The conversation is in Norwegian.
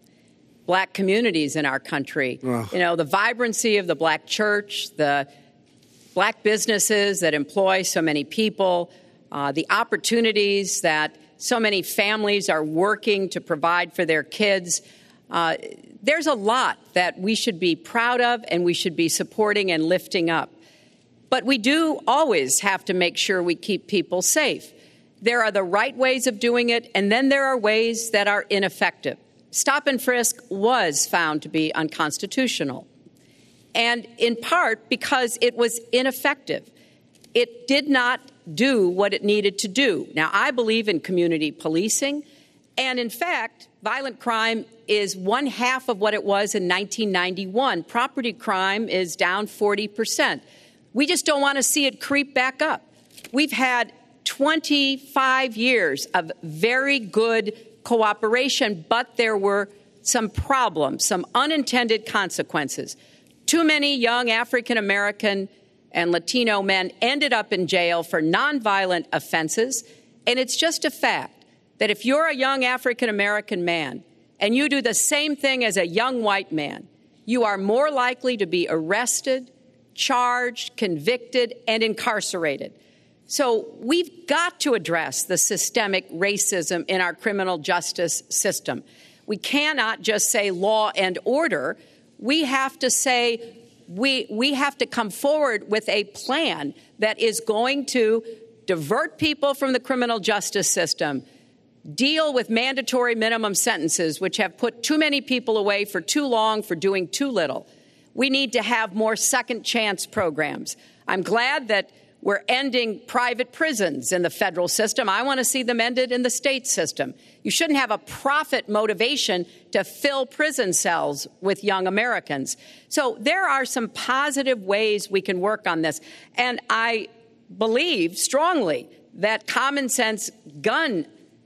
black communities in our country. Ugh. You know, the vibrancy of the black church, the black businesses that employ so many people, uh, the opportunities that so many families are working to provide for their kids. Uh, there's a lot that we should be proud of and we should be supporting and lifting up. But we do always have to make sure we keep people safe. There are the right ways of doing it, and then there are ways that are ineffective stop and frisk was found to be unconstitutional, and in part because it was ineffective. It did not do what it needed to do. Now, I believe in community policing, and in fact, violent crime is one half of what it was in 1991. Property crime is down 40%. We just don't want to see it creep back up. We've had 25 years of very good cooperation, but there were some problems, some unintended consequences. Too many young African American and Latino men ended up in jail for nonviolent offenses. And it's just a fact that if you're a young African American man and you do the same thing as a young white man, you are more likely to be arrested, charged, convicted, and incarcerated. So we've got to address the systemic racism in our criminal justice system. We cannot just say law and order. We have to say we, we have to come forward with a plan that is going to divert people from the criminal justice system, deal with mandatory minimum sentences, which have put too many people away for too long for doing too little. We need to have more second chance programs. I'm glad that we're ending private prisons in the federal system. I want to see them ended in the state system. You shouldn't have a profit motivation to fill prison cells with young Americans. So there are some positive ways we can work on this. And I believe strongly that common sense gun